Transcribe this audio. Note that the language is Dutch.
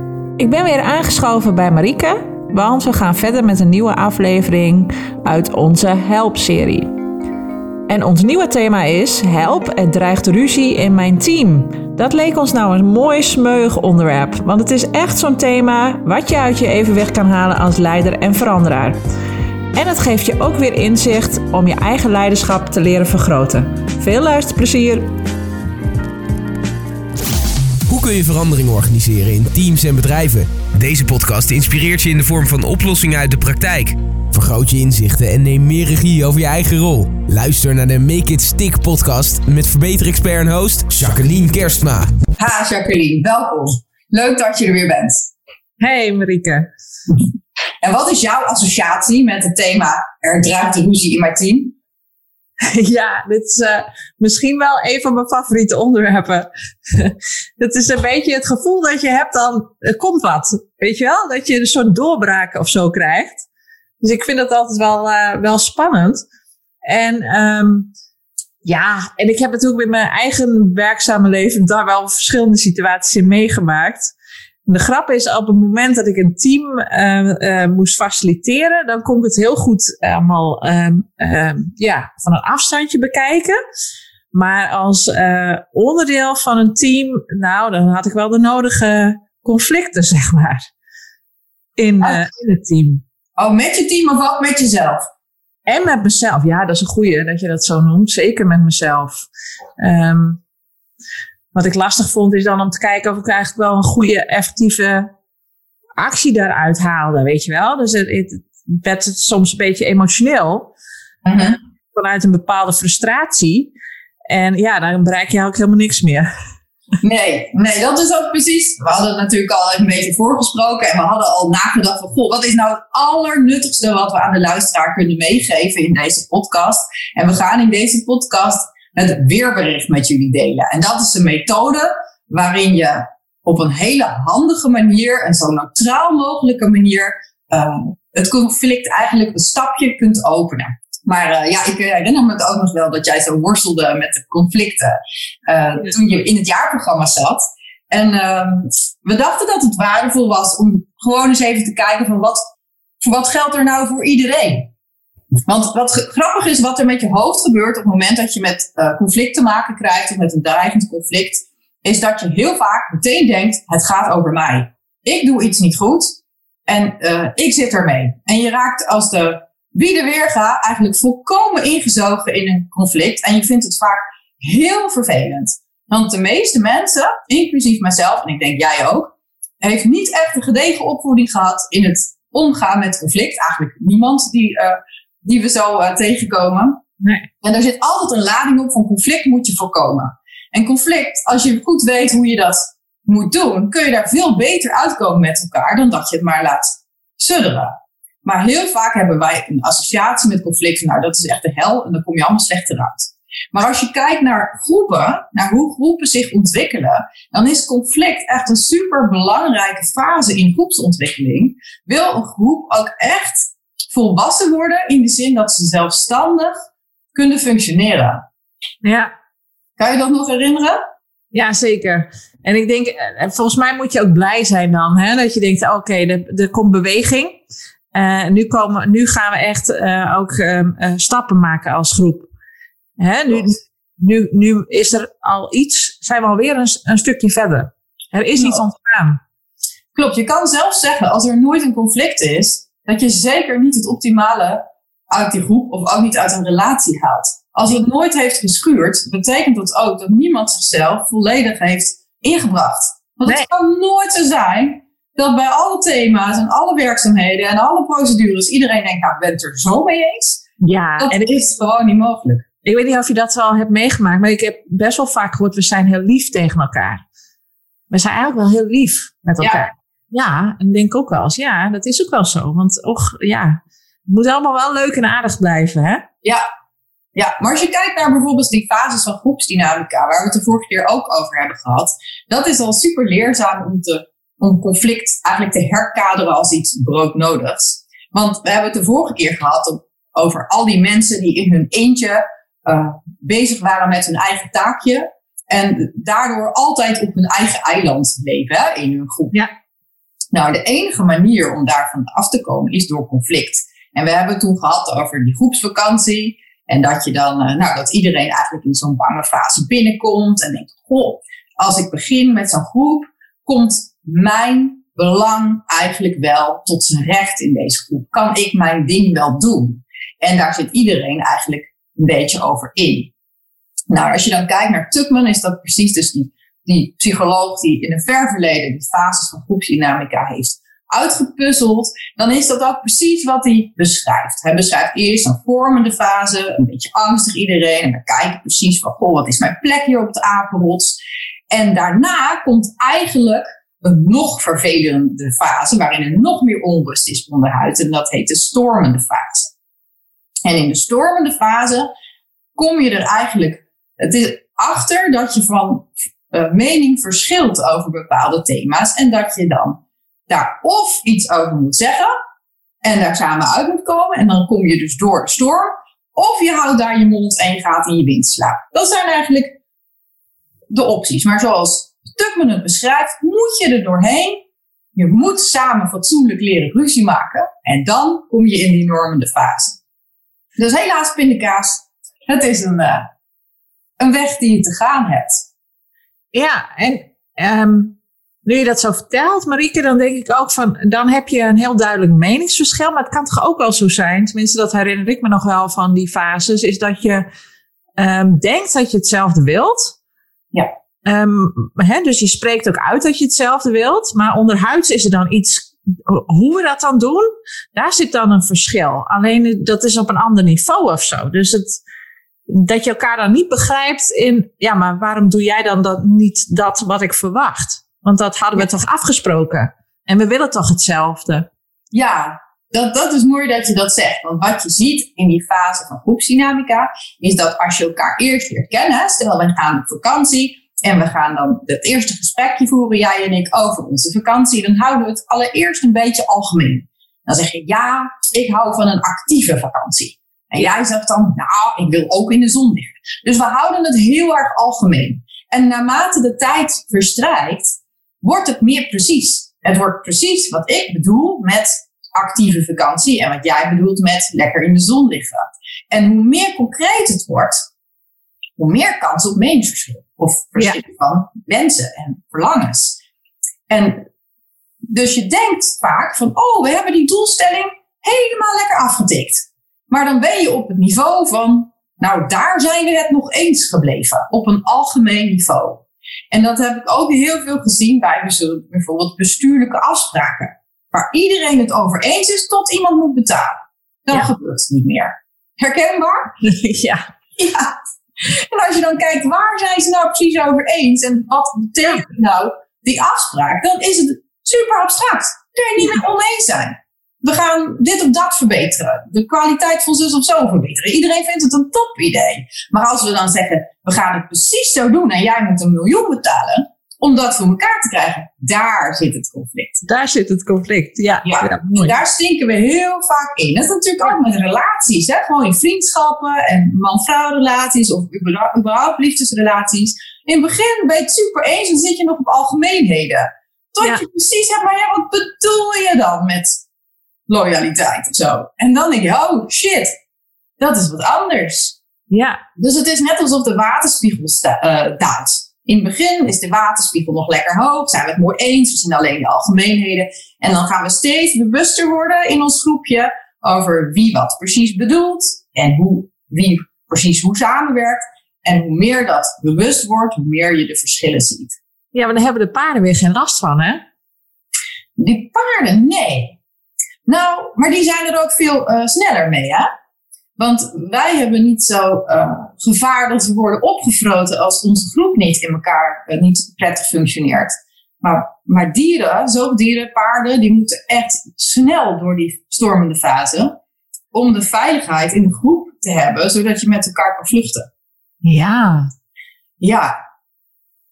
Ik ben weer aangeschoven bij Marika, want we gaan verder met een nieuwe aflevering uit onze Help-serie. En ons nieuwe thema is Help, het dreigt ruzie in mijn team. Dat leek ons nou een mooi smeug onderwerp, want het is echt zo'n thema wat je uit je evenwicht kan halen als leider en veranderaar. En het geeft je ook weer inzicht om je eigen leiderschap te leren vergroten. Veel luisterplezier! Hoe kun je verandering organiseren in teams en bedrijven? Deze podcast inspireert je in de vorm van oplossingen uit de praktijk. Vergroot je inzichten en neem meer regie over je eigen rol. Luister naar de Make It Stick podcast met verbeterexpert en host Jacqueline Kerstma. Ha Jacqueline, welkom. Leuk dat je er weer bent. Hey Marieke. En wat is jouw associatie met het thema er draait ruzie in mijn team? Ja, dit is uh, misschien wel een van mijn favoriete onderwerpen. Het is een beetje het gevoel dat je hebt dan, er komt wat. Weet je wel? Dat je een soort doorbraak of zo krijgt. Dus ik vind dat altijd wel, uh, wel spannend. En um, ja, en ik heb natuurlijk met mijn eigen werkzame leven daar wel verschillende situaties in meegemaakt. De grap is, op het moment dat ik een team uh, uh, moest faciliteren, dan kon ik het heel goed allemaal uh, ja, van een afstandje bekijken. Maar als uh, onderdeel van een team, nou, dan had ik wel de nodige conflicten, zeg maar, in, oh. in het team. Oh, met je team of ook met jezelf? En met mezelf, ja, dat is een goeie dat je dat zo noemt. Zeker met mezelf. Um, wat ik lastig vond is dan om te kijken of ik eigenlijk wel een goede, effectieve actie daaruit haalde, weet je wel. Dus het, het werd soms een beetje emotioneel. Mm -hmm. Vanuit een bepaalde frustratie. En ja, dan bereik je ook helemaal niks meer. Nee, nee, dat is ook precies. We hadden het natuurlijk al een beetje voorgesproken. En we hadden al nagedacht van, goh, wat is nou het allernuttigste wat we aan de luisteraar kunnen meegeven in deze podcast? En we gaan in deze podcast het weerbericht met jullie delen. En dat is een methode waarin je op een hele handige manier en zo neutraal mogelijke manier uh, het conflict eigenlijk een stapje kunt openen. Maar uh, ja, ik herinner me het ook nog wel dat jij zo worstelde met de conflicten uh, toen je in het jaarprogramma zat. En we dachten dat het waardevol was om gewoon eens even te kijken van wat, wat geldt er nou voor iedereen? Want wat grappig is, wat er met je hoofd gebeurt op het moment dat je met uh, conflict te maken krijgt of met een dreigend conflict, is dat je heel vaak meteen denkt: het gaat over mij. Ik doe iets niet goed en uh, ik zit ermee. En je raakt als de wie de weer gaat eigenlijk volkomen ingezogen in een conflict en je vindt het vaak heel vervelend. Want de meeste mensen, inclusief mijzelf en ik denk jij ook, heeft niet echt een gedegen opvoeding gehad in het omgaan met conflict. Eigenlijk niemand die uh, die we zo uh, tegenkomen. Nee. En daar zit altijd een lading op van conflict moet je voorkomen. En conflict, als je goed weet hoe je dat moet doen, kun je daar veel beter uitkomen met elkaar dan dat je het maar laat sudderen. Maar heel vaak hebben wij een associatie met conflict. Nou, dat is echt de hel en dan kom je allemaal slechter uit. Maar als je kijkt naar groepen, naar hoe groepen zich ontwikkelen, dan is conflict echt een super belangrijke fase in groepsontwikkeling. Wil een groep ook echt volwassen worden in de zin dat ze zelfstandig kunnen functioneren. Ja. Kan je dat nog herinneren? Ja, zeker. En ik denk, volgens mij moet je ook blij zijn dan. Hè? Dat je denkt, oké, okay, er, er, komt beweging. Uh, nu, komen, nu gaan we echt uh, ook uh, stappen maken als groep. Hè? Nu, nu, nu is er al iets, zijn we alweer een, een stukje verder. Er is iets ontstaan. Klopt, je kan zelfs zeggen, als er nooit een conflict is, dat je zeker niet het optimale uit die groep of ook niet uit een relatie haalt. Als het nooit heeft geschuurd, betekent dat ook dat niemand zichzelf volledig heeft ingebracht. Want nee. het kan nooit zo zijn dat bij alle thema's en alle werkzaamheden en alle procedures iedereen denkt, nou, ik ben het er zo mee eens. Ja, dat en het is gewoon niet mogelijk. Ik weet niet of je dat wel hebt meegemaakt, maar ik heb best wel vaak gehoord, we zijn heel lief tegen elkaar. We zijn eigenlijk wel heel lief met elkaar. Ja. Ja, en denk ook wel eens, ja, dat is ook wel zo. Want och, ja, het moet allemaal wel leuk en aardig blijven, hè? Ja. ja, maar als je kijkt naar bijvoorbeeld die fases van groepsdynamica, waar we het de vorige keer ook over hebben gehad, dat is al super leerzaam om, te, om conflict eigenlijk te herkaderen als iets broodnodigs. Want we hebben het de vorige keer gehad over al die mensen die in hun eentje uh, bezig waren met hun eigen taakje. En daardoor altijd op hun eigen eiland leven hè, in hun groep. Ja. Nou, de enige manier om daarvan af te komen is door conflict. En we hebben het toen gehad over die groepsvakantie. En dat je dan, uh, nou, dat iedereen eigenlijk in zo'n bange fase binnenkomt. En denkt, goh, als ik begin met zo'n groep, komt mijn belang eigenlijk wel tot zijn recht in deze groep? Kan ik mijn ding wel doen? En daar zit iedereen eigenlijk een beetje over in. Nou, als je dan kijkt naar Tuckman, is dat precies dus die, die psycholoog die in een ver verleden die fases van groepsdynamica heeft uitgepuzzeld, dan is dat ook precies wat hij beschrijft. Hij beschrijft eerst een vormende fase, een beetje angstig iedereen, en dan kijken precies van, goh, wat is mijn plek hier op de apenrots? En daarna komt eigenlijk een nog vervelende fase, waarin er nog meer onrust is onderhuid. En dat heet de stormende fase. En in de stormende fase kom je er eigenlijk het is achter dat je van uh, mening verschilt over bepaalde thema's. En dat je dan daar of iets over moet zeggen en daar samen uit moet komen. En dan kom je dus door de storm. Of je houdt daar je mond en je gaat in je windslaap. Dat zijn eigenlijk de opties. Maar zoals Tukman het beschrijft, moet je er doorheen. Je moet samen fatsoenlijk leren ruzie maken. En dan kom je in die normende fase. Dus helaas, pindakaas. Het is een, uh, een weg die je te gaan hebt. Ja, en um, nu je dat zo vertelt, Marieke, dan denk ik ook van, dan heb je een heel duidelijk meningsverschil. Maar het kan toch ook wel zo zijn, tenminste dat herinner ik me nog wel van die fases, is dat je um, denkt dat je hetzelfde wilt. Ja. Um, hè, dus je spreekt ook uit dat je hetzelfde wilt, maar onderhuids is er dan iets, hoe we dat dan doen, daar zit dan een verschil. Alleen dat is op een ander niveau of zo. Dus het, dat je elkaar dan niet begrijpt in, ja, maar waarom doe jij dan dat, niet dat wat ik verwacht? Want dat hadden we toch afgesproken? En we willen toch hetzelfde? Ja, dat, dat is mooi dat je dat zegt. Want wat je ziet in die fase van groepsdynamica, is dat als je elkaar eerst leert kennen, stel we gaan op vakantie en we gaan dan het eerste gesprekje voeren, jij en ik, over onze vakantie, dan houden we het allereerst een beetje algemeen. Dan zeg je, ja, ik hou van een actieve vakantie. En jij zegt dan, nou, ik wil ook in de zon liggen. Dus we houden het heel erg algemeen. En naarmate de tijd verstrijkt, wordt het meer precies. Het wordt precies wat ik bedoel met actieve vakantie en wat jij bedoelt met lekker in de zon liggen. En hoe meer concreet het wordt, hoe meer kans op meningsverschil. Of verschil van wensen en verlangens. En dus je denkt vaak van, oh, we hebben die doelstelling helemaal lekker afgetikt. Maar dan ben je op het niveau van, nou daar zijn we het nog eens gebleven, op een algemeen niveau. En dat heb ik ook heel veel gezien bij bijvoorbeeld bestuurlijke afspraken, waar iedereen het over eens is tot iemand moet betalen. Dan gebeurt het niet meer. Herkenbaar? ja. Ja. En als je dan kijkt, waar zijn ze nou precies over eens en wat betekent nou die afspraak, dan is het super abstract. Kun je niet meer oneens zijn we gaan dit of dat verbeteren. De kwaliteit van zus of zo verbeteren. Iedereen vindt het een top idee. Maar als we dan zeggen, we gaan het precies zo doen en jij moet een miljoen betalen om dat voor elkaar te krijgen, daar zit het conflict. Daar zit het conflict, ja. ja, daar stinken we heel vaak in. Dat is natuurlijk ook met relaties, hè? gewoon in vriendschappen en man-vrouw relaties of überhaupt liefdesrelaties. In het begin ben je het super eens en zit je nog op algemeenheden. Tot je precies hebt, maar ja, wat bedoel je dan met loyaliteit of zo. En dan denk je, oh shit, dat is wat anders. Ja. Dus het is net alsof de waterspiegel uh, daalt. In het begin is de waterspiegel nog lekker hoog, zijn we het mooi eens, we zien alleen de algemeenheden. En dan gaan we steeds bewuster worden in ons groepje over wie wat precies bedoelt en hoe, wie precies hoe samenwerkt. En hoe meer dat bewust wordt, hoe meer je de verschillen ziet. Ja, maar dan hebben de paarden weer geen last van, hè? Die paarden, nee. Nou, maar die zijn er ook veel uh, sneller mee, hè? Want wij hebben niet zo uh, gevaar dat we worden opgefroten als onze groep niet in elkaar uh, niet prettig functioneert. Maar, maar dieren, zoogdieren, paarden, die moeten echt snel door die stormende fase om de veiligheid in de groep te hebben, zodat je met elkaar kan vluchten. Ja. Ja.